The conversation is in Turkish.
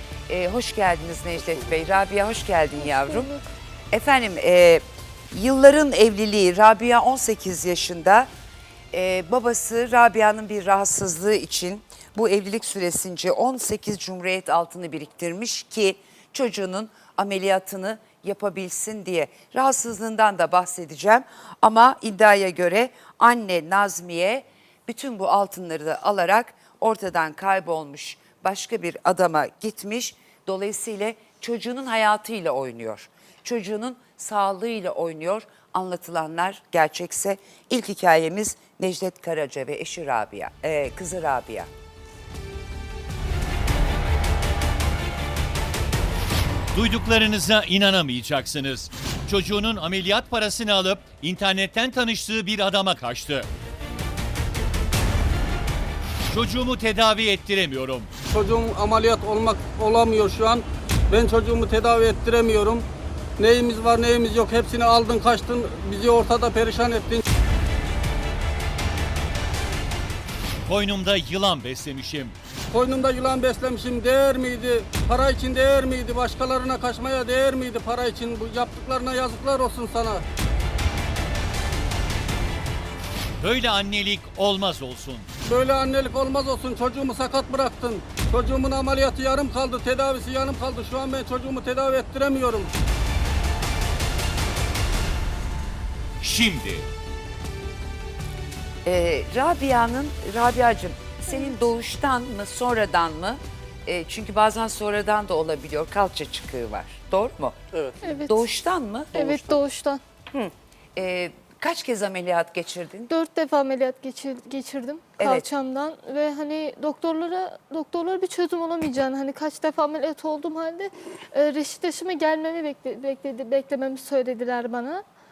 Ee, hoş geldiniz Necdet Bey. Rabia hoş geldin yavrum. Efendim e, yılların evliliği Rabia 18 yaşında. Ee, babası Rabia'nın bir rahatsızlığı için bu evlilik süresince 18 Cumhuriyet altını biriktirmiş ki çocuğunun ameliyatını yapabilsin diye. Rahatsızlığından da bahsedeceğim ama iddiaya göre anne Nazmiye bütün bu altınları da alarak ortadan kaybolmuş başka bir adama gitmiş. Dolayısıyla çocuğunun hayatıyla oynuyor. Çocuğunun sağlığıyla oynuyor. Anlatılanlar gerçekse ilk hikayemiz Necdet Karaca ve eşi Rabia, e, kızı Rabia. Duyduklarınıza inanamayacaksınız. Çocuğunun ameliyat parasını alıp internetten tanıştığı bir adama kaçtı. Çocuğumu tedavi ettiremiyorum. Çocuğum ameliyat olmak olamıyor şu an. Ben çocuğumu tedavi ettiremiyorum. Neyimiz var neyimiz yok hepsini aldın kaçtın bizi ortada perişan ettin. Koynumda yılan beslemişim. Koynumda yılan beslemişim değer miydi? Para için değer miydi? Başkalarına kaçmaya değer miydi para için? Bu yaptıklarına yazıklar olsun sana. Böyle annelik olmaz olsun. Böyle annelik olmaz olsun. Çocuğumu sakat bıraktın. Çocuğumun ameliyatı yarım kaldı. Tedavisi yarım kaldı. Şu an ben çocuğumu tedavi ettiremiyorum. Şimdi Ee, Rabia'nın, Rabia'cığım senin doğuştan mı sonradan mı? Ee, çünkü bazen sonradan da olabiliyor. Kalça çıkığı var. Doğru mu? Evet. Evet. Doğuştan mı? Evet doğuştan. Ee, kaç kez ameliyat geçirdin? Dört defa ameliyat geçir- geçirdim Evet. kalçamdan ve hani doktorlara doktorlar bir çözüm olamayacağını hani kaç defa ameliyat olduğum halde e, reşit gelmemi bekle, bekledi, beklememi söylediler bana.